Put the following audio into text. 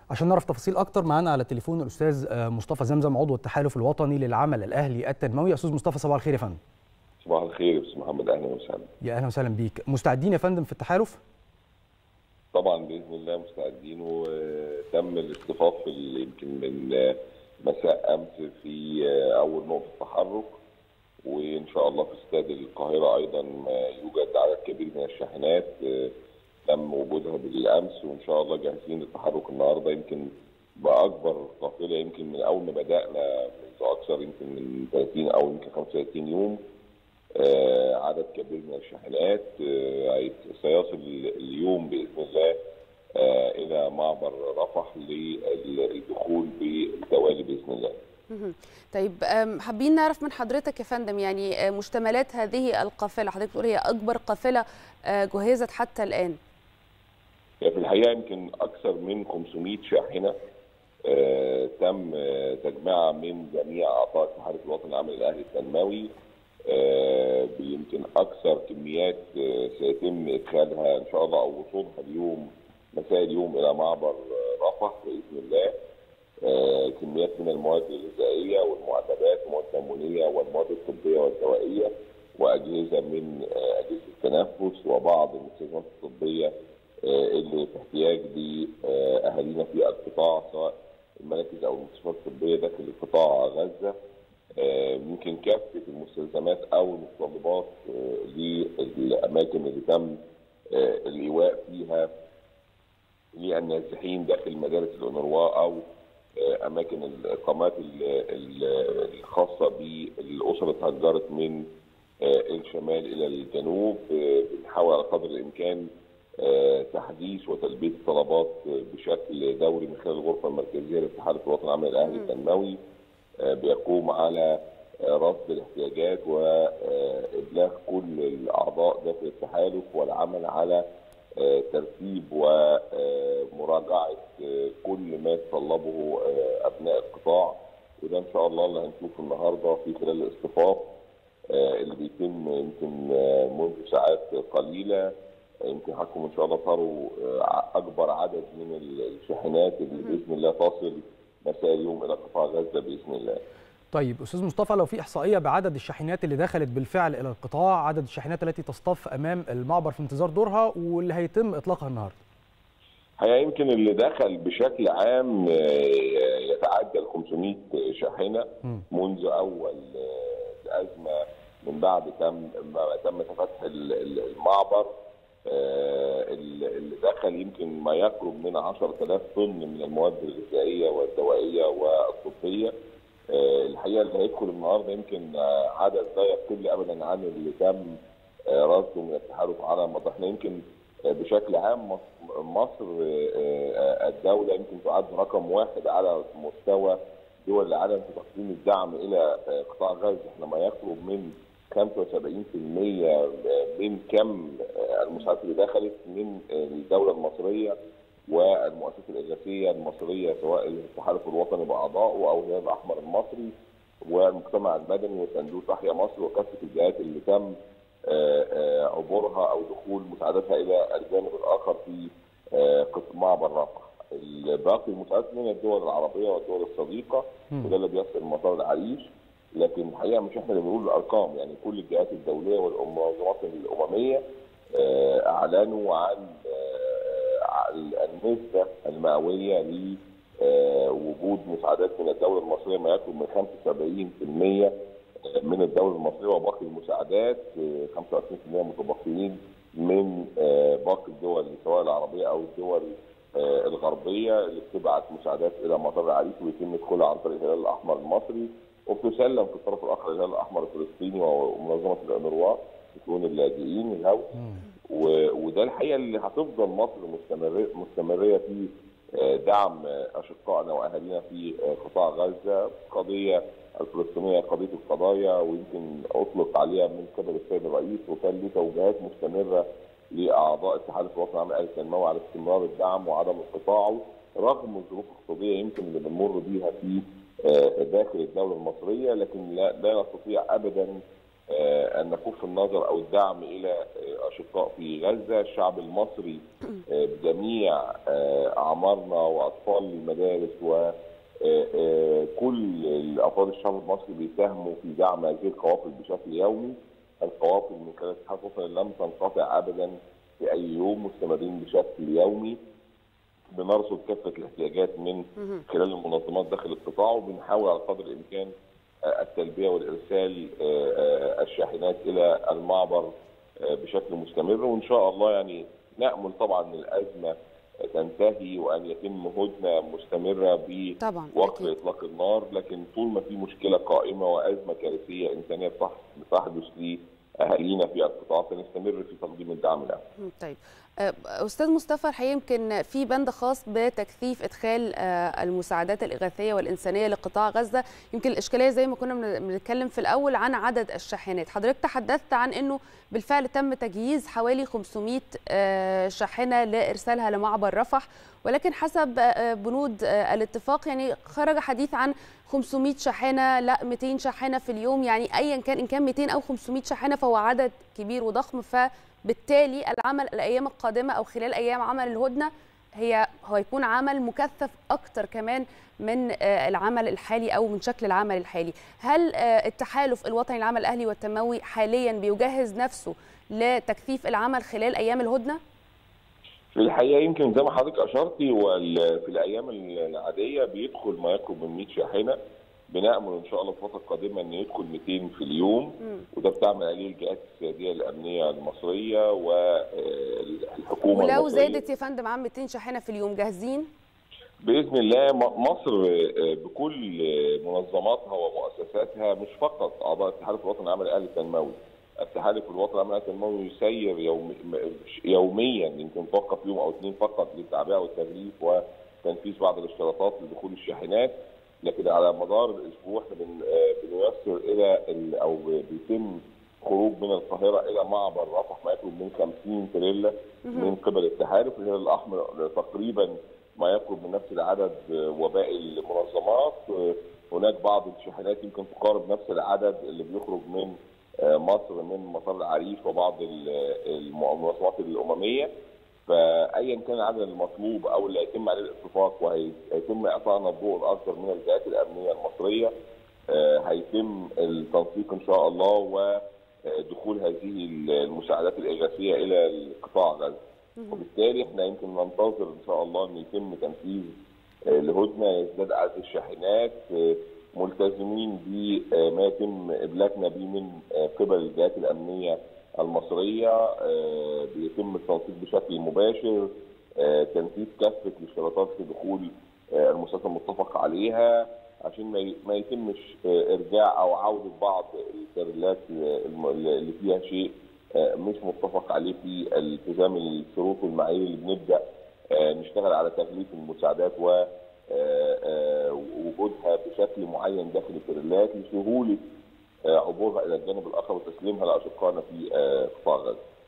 عشان نعرف تفاصيل أكتر معانا على التليفون الأستاذ مصطفى زمزم عضو التحالف الوطني للعمل الأهلي التنموي. أستاذ مصطفى صباح الخير يا فندم. صباح الخير أستاذ محمد. أهلا وسهلا. يا أهلا وسهلا بيك. مستعدين يا فندم في التحالف؟ طبعا بإذن الله مستعدين وتم الاصطفاف يمكن من مساء أمس في أول نقطة تحرك. وان شاء الله في استاد القاهرة أيضا يوجد عدد كبير من الشاحنات تم وجودها بالأمس وإن شاء الله جاهزين للتحرك النهارده يمكن بأكبر قافلة يمكن من أول ما بدأنا منذ أكثر يمكن من 30 أو يمكن 35 يوم آه عدد كبير من الشاحنات آه سيصل اليوم بإذن الله آه إلى معبر رفح للدخول بالتوالي بإذن الله. طيب حابين نعرف من حضرتك يا فندم يعني مشتملات هذه القافلة حضرتك بتقول هي أكبر قافلة جهزت حتى الآن. في الحقيقة يمكن أكثر من 500 شاحنة تم تجميعها من جميع أعضاء الاتحاد الوطني للعمل الاهلي التنموي. يمكن أكثر كميات سيتم إدخالها إن شاء الله أو وصولها اليوم مساء اليوم إلى معبر رفح بإذن الله. كميات من المواد الغذائية والمعدات والمواد التموينيه والمواد الطبية والدوائية وأجهزة من أجهزة التنفس وبعض المستلزمات الطبية اللي في احتياج لأهالينا في القطاع سواء المراكز أو المستشفيات الطبية داخل قطاع غزة. يمكن كافة المستلزمات أو المتطلبات للأماكن اللي تم الإيواء فيها للنازحين داخل مدارس الأونروا أو أماكن الاقامات الخاصة بالأسر اللي اتهجرت من الشمال إلى الجنوب بنحاول على قدر الإمكان تحديث وتلبية الطلبات بشكل دوري من خلال الغرفة المركزية للاتحاد الوطني العام الاهلي التنموي بيقوم على رصد الاحتياجات وابلاغ كل الأعضاء داخل التحالف والعمل على ترتيب ومراجعه كل ما يتطلبه أبناء القطاع وده إن شاء الله اللي هنشوفه النهارده في خلال الاصطفاف اللي بيتم يمكن منذ ساعات قليلة يمكن حضراتكم إن شاء الله تروا أكبر عدد من الشاحنات اللي بإذن الله تصل مساء اليوم إلى قطاع غزة بإذن الله. طيب أستاذ مصطفى لو في إحصائية بعدد الشاحنات اللي دخلت بالفعل إلى القطاع عدد الشاحنات التي تصطف أمام المعبر في انتظار دورها واللي هيتم إطلاقها النهارده؟ هي يمكن اللي دخل بشكل عام يتعدى ال 500 شاحنة منذ أول الازمه من بعد تم ما تم فتح المعبر. اللي دخل يمكن ما يقرب من 10000 طن من المواد الغذائية والدوائية والطبية. الحقيقة اللي هيدخل النهارده يمكن عدد لا يقل ابدا عن اللي تم رصده من التحالف على مدى إحنا يمكن بشكل عام مصر الدولة يمكن تعد رقم واحد على مستوى دول العالم في تقديم الدعم إلى قطاع غزة. إحنا ما يقرب من 75% من كم المساعدات اللي دخلت من الدولة المصرية والمؤسسات الإغاثية المصرية سواء التحالف الوطني باعضائه أو الهلال الاحمر المصري والمجتمع المدني وصندوق تحيا مصر وكافة الجهات اللي تم عبورها أو دخول مساعداتها إلى الجانب الآخر في معبر رفح. باقي المساعدات من الدول العربية والدول الصديقة وده اللي بيصل مطار العريش لكن الحقيقة مش إحنا اللي بنقول الأرقام يعني كل الجهات الدولية والمنظمات الأممية أعلنوا عن النسبة المئوية لوجود مساعدات من الدولة المصرية ما يقرب من 75% من الدولة المصرية وباقي المساعدات 25% متبقيين من باقي الدول سواء العربية أو الدول الغربية اللي بتبعت مساعدات إلى مطار العريش ويتم دخولها عن طريق الهلال الأحمر المصري. وبتسلم في الطرف الآخر الهلال الأحمر الفلسطيني ومنظمة الانروا بتكون اللاجئين الهو وده الحقيقة اللي هتفضل مصر مستمر مستمرية في دعم أشقائنا وأهالينا في قطاع غزة. قضية الفلسطينية قضية القضايا ويمكن أطلق عليها من قبل السيد الرئيس وكان له توجيهات مستمرة لأعضاء اتحاد الوطني العام الاهلي التنموي على استمرار الدعم وعدم انقطاعه رغم الظروف الاقتصادية يمكن اللي بنمر بيها في داخل الدولة المصرية لكن لا, لا نستطيع ابدا أن نكف النظر أو الدعم إلى اشقاء في غزة، الشعب المصري بجميع أعمارنا وأطفال المدارس و كل افراد الشعب المصري بيساهموا في دعم هذه القوافل بشكل يومي. القوافل من خلال الوطني لم تنقطع ابدا في أي يوم مستمرين بشكل يومي. بنرصد كافة الاحتياجات من خلال المنظمات داخل القطاع وبنحاول على قدر الإمكان التلبية والإرسال الشاحنات إلى المعبر بشكل مستمر وإن شاء الله يعني نأمل طبعا إن الأزمة تنتهي وأن يتم هدنة مستمرة بوقف إطلاق النار لكن طول ما في مشكلة قائمة وأزمة كارثية إنسانية تحدث لاهالينا في القطاع سنستمر في تقديم الدعم لهم. طيب. أستاذ مصطفى الحقيقة يمكن في بند خاص بتكثيف إدخال المساعدات الإغاثية والإنسانية لقطاع غزة. يمكن الإشكالية زي ما كنا بنتكلم في الأول عن عدد الشاحنات. حضرتك تحدثت عن إنه بالفعل تم تجهيز حوالي 500 شاحنة لإرسالها لمعبر رفح ولكن حسب بنود الاتفاق يعني خرج حديث عن 500 شاحنة لا 200 شاحنة في اليوم. يعني ايا كان إن كان 200 أو 500 شاحنة فهو عدد كبير وضخم. ف بالتالي العمل الأيام القادمة أو خلال أيام عمل الهدنة هي هو يكون عمل مكثف أكتر كمان من العمل الحالي أو من شكل العمل الحالي. هل التحالف الوطني للعمل الأهلي والتنموي حاليا بيجهز نفسه لتكثيف العمل خلال أيام الهدنة؟ الحقيقة يمكن زي ما حضرتك أشرتي في الأيام العادية بيدخل ما يقرب من 100 شاحنة بنامل إن شاء الله الفترة القادمة إن يدخل 200 في اليوم م. وده بتعمل عليه الجهات السيادية الأمنية المصرية والحكومة ولو المصرية. زادت يا فندم عن 200 شاحنة في اليوم جاهزين؟ بإذن الله مصر بكل منظماتها ومؤسساتها مش فقط أعضاء التحالف الوطني للعمل الأهلي التنموي التحالف الوطني الاهلي التنموي يسير يوم يوميا يمكن توقف يوم أو اثنين فقط للتعبئة والتغليف وتنفيذ بعض الاشتراطات لدخول الشاحنات. لكن على مدار الأسبوع إحنا بنيسر إلى أو بيتم خروج من القاهرة إلى معبر رفح ما يقرب من 50 تريلا من قبل التحالف. الهلال الأحمر تقريبا ما يقرب من نفس العدد وباقي المنظمات. هناك بعض الشاحنات يمكن تقارب نفس العدد اللي بيخرج من مصر من مطار العريش وبعض المنظمات الأممية. فايا كان العدد المطلوب أو اللي هيتم عليه الاتفاق وهيتم إعطائنا الضوء الأكبر من الجهات الأمنية المصرية هيتم التنسيق إن شاء الله ودخول هذه المساعدات الإغاثية إلى قطاع غزة. وبالتالي إحنا يمكن ننتظر إن شاء الله إن يتم تنفيذ لهدنة يزداد عدد الشاحنات ملتزمين بما يتم ابلاغنا به من قبل الجهات الأمنية المصرية بيتم التنسيق بشكل مباشر تنفيذ كافة الاشتراطات في دخول المساعدات المتفق عليها عشان ما يتمش إرجاع أو عودة بعض التريلات اللي فيها شيء مش متفق عليه في التزام الشروط والمعايير اللي بنبدأ نشتغل على تغليف المساعدات و وجودها بشكل معين داخل التريلات لسهولة عبورها إلى الجانب الآخر وتسليمها لأشقائنا في قطاع غزة.